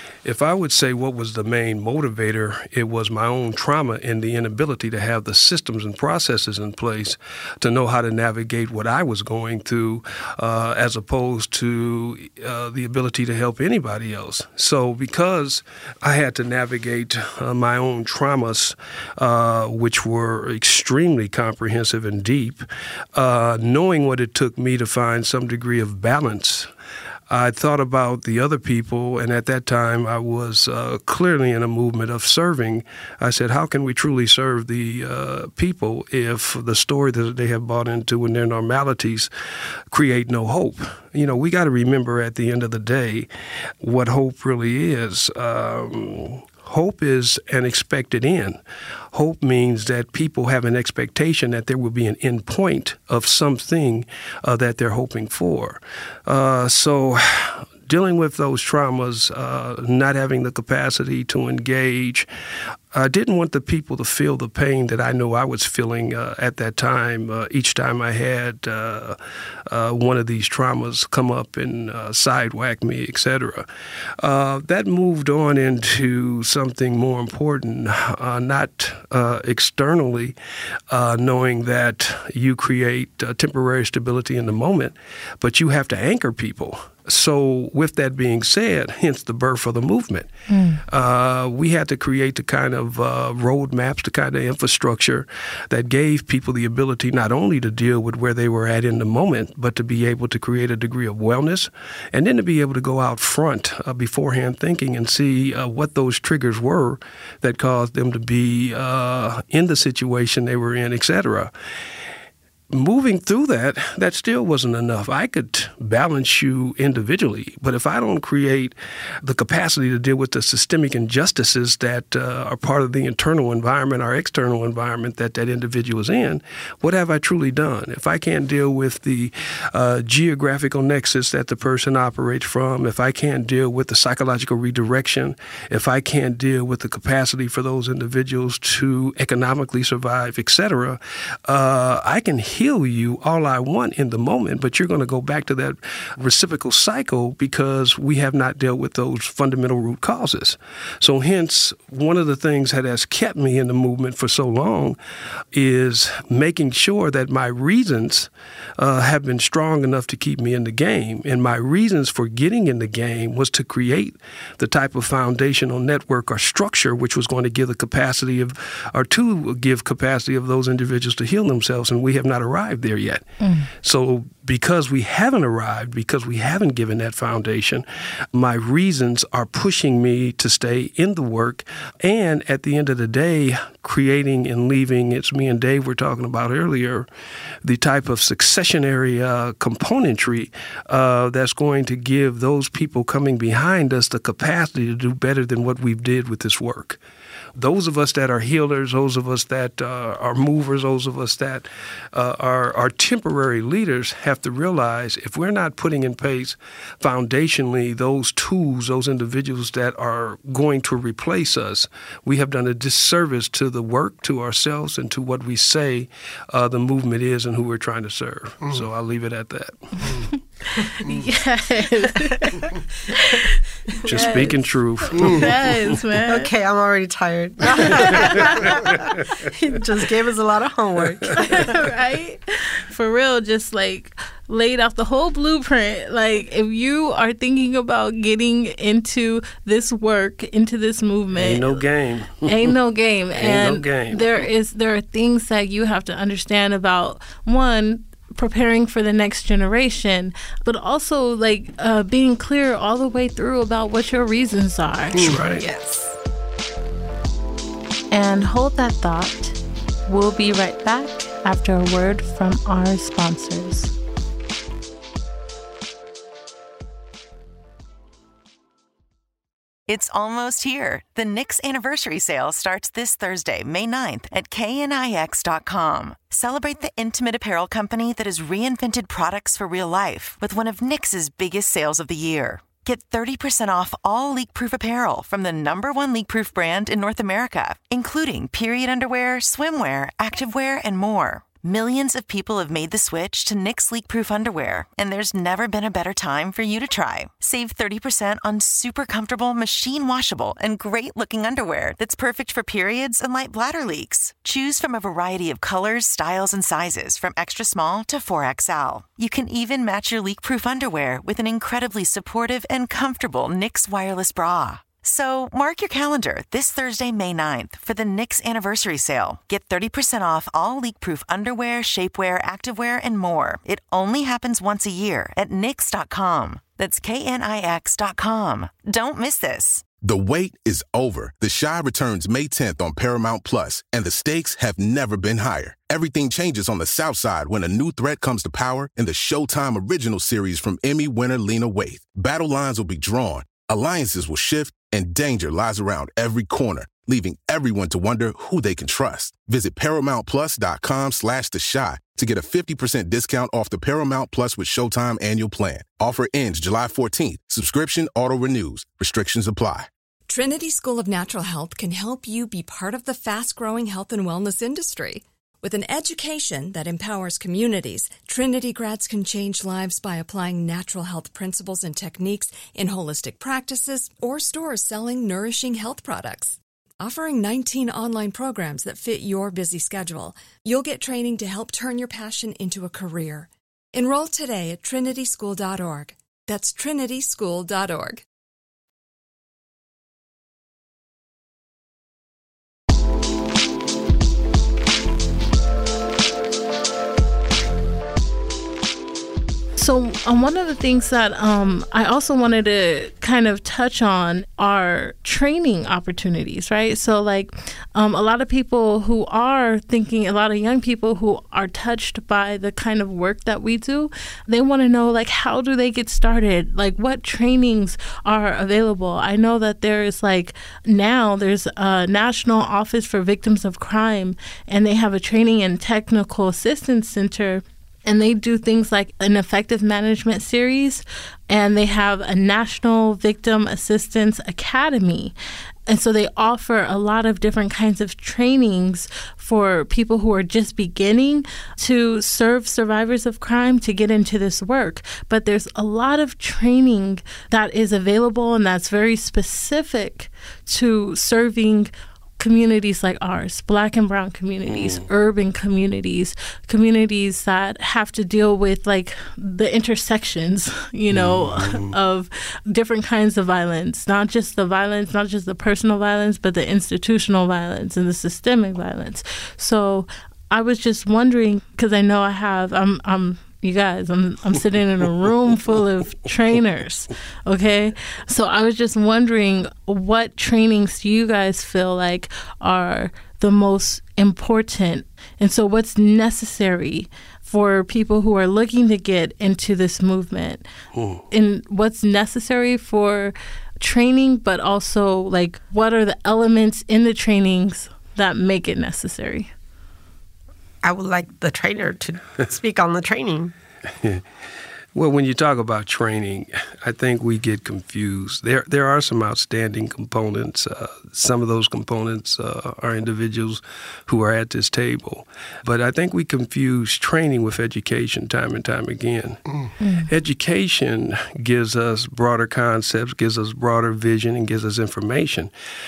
If I would say what was the main motivator, it was my own trauma and the inability to have the systems and processes in place to know how to navigate what I was going through, uh, as opposed to uh, the ability to help anybody else. So, because I had to navigate uh, my own traumas, uh, which were extremely comprehensive and deep, uh, knowing what it took me to find some degree of balance I thought about the other people, and at that time I was uh, clearly in a movement of serving. I said, How can we truly serve the uh, people if the story that they have bought into and their normalities create no hope? You know, we got to remember at the end of the day what hope really is. Um, Hope is an expected end. Hope means that people have an expectation that there will be an end point of something uh, that they're hoping for. Uh, so, dealing with those traumas, uh, not having the capacity to engage, I didn't want the people to feel the pain that I know I was feeling uh, at that time. Uh, each time I had uh, uh one of these traumas come up and uh, sidewhack me, etc. Uh, that moved on into something more important, not externally, knowing that you create temporary stability in the moment, but you have to anchor people. So, with that being said, hence the birth of the movement, mm. we had to create the kind of uh, roadmaps, the kind of infrastructure that gave people the ability not only to deal with where they were at in the moment, but to be able to create a degree of wellness, and then to be able to go out front uh, beforehand thinking and see uh, what those triggers were that caused them to be uh, in the situation they were in, etc moving through that, that still wasn't enough. I could balance you individually, but if I don't create the capacity to deal with the systemic injustices that uh, are part of the internal environment, or external environment that that individual is in, what have I truly done? If I can't deal with the uh, geographical nexus that the person operates from, if I can't deal with the psychological redirection, if I can't deal with the capacity for those individuals to economically survive, etc., uh, I can heal you all I want in the moment, but you're going to go back to that reciprocal cycle because we have not dealt with those fundamental root causes. So, hence, one of the things that has kept me in the movement for so long is making sure that my reasons uh, have been strong enough to keep me in the game. And my reasons for getting in the game was to create the type of foundational network or structure which was going to give the capacity of, or to give capacity of those individuals to heal themselves. And we have not arrived there yet. Mm. So because we haven't arrived, because we haven't given that foundation, my reasons are pushing me to stay in the work. And at the end of the day, creating and leaving, it's me and Dave were talking about earlier, the type of successionary uh, componentry uh, that's going to give those people coming behind us the capacity to do better than what we did with this work those of us that are healers, those of us that uh, are movers, those of us that uh, are, are temporary leaders have to realize if we're not putting in place foundationally those tools, those individuals that are going to replace us, we have done a disservice to the work, to ourselves, and to what we say uh, the movement is and who we're trying to serve. Mm. So I'll leave it at that. Mm. yes. Just yes. speaking truth. Yes, man. Okay, I'm already tired. he just gave us a lot of homework. right? For real, just like laid out the whole blueprint. Like if you are thinking about getting into this work, into this movement, ain't no game. ain't no game. ain't and no game. there is there are things that you have to understand about one preparing for the next generation, but also like uh, being clear all the way through about what your reasons are. That's right. Yes. And hold that thought. We'll be right back after a word from our sponsors. It's almost here. The Knix anniversary sale starts this Thursday, May 9th at knix.com. Celebrate the intimate apparel company that has reinvented products for real life with one of Knix's biggest sales of the year. Get 30% off all leak-proof apparel from the number one leak-proof brand in North America, including period underwear, swimwear, activewear, and more. Millions of people have made the switch to Knix leak-proof underwear, and there's never been a better time for you to try. Save 30% on super comfortable, machine washable, and great-looking underwear that's perfect for periods and light bladder leaks. Choose from a variety of colors, styles, and sizes from extra small to 4XL. You can even match your leak-proof underwear with an incredibly supportive and comfortable Knix wireless bra. So mark your calendar this Thursday, May 9th for the Knix anniversary sale. Get 30% off all leak-proof underwear, shapewear, activewear, and more. It only happens once a year at Knix.com. That's K-N-I-X.com. Don't miss this. The wait is over. The Chi returns May 10th on Paramount Plus, and the stakes have never been higher. Everything changes on the South Side when a new threat comes to power in the Showtime original series from Emmy winner Lena Waithe. Battle lines will be drawn, alliances will shift, and danger lies around every corner, leaving everyone to wonder who they can trust. Visit ParamountPlus.com slash The Shot to get a 50% discount off the Paramount Plus with Showtime annual plan. Offer ends July 14th. Subscription auto-renews. Restrictions apply. Trinity School of Natural Health can help you be part of the fast-growing health and wellness industry. With an education that empowers communities, Trinity grads can change lives by applying natural health principles and techniques in holistic practices or stores selling nourishing health products. Offering 19 online programs that fit your busy schedule, you'll get training to help turn your passion into a career. Enroll today at trinityschool.org. That's trinityschool.org. So, um, one of the things that um, I also wanted to kind of touch on are training opportunities, right? So, like um, a lot of people who are thinking, a lot of young people who are touched by the kind of work that we do, they want to know, like, how do they get started? Like, what trainings are available? I know that there is, like, now there's a National Office for Victims of Crime, and they have a training and technical assistance center and they do things like an effective management series and they have a national victim assistance academy and so they offer a lot of different kinds of trainings for people who are just beginning to serve survivors of crime to get into this work. But there's a lot of training that is available and that's very specific to serving communities like ours, black and brown communities, mm. urban communities, communities that have to deal with like the intersections, you know, mm. of different kinds of violence, not just the violence, not just the personal violence, but the institutional violence and the systemic violence. So I was just wondering because I know I have I'm I'm you guys, I'm I'm sitting in a room full of trainers. Okay. So I was just wondering what trainings do you guys feel like are the most important? And so what's necessary for people who are looking to get into this movement? Hmm. And what's necessary for training, but also like what are the elements in the trainings that make it necessary? I would like the trainer to speak on the training. well, when you talk about training, I think we get confused. There, there are some outstanding components. Uh, some of those components uh, are individuals who are at this table, but I think we confuse training with education time and time again. Mm. Education gives us broader concepts, gives us broader vision, and gives us information.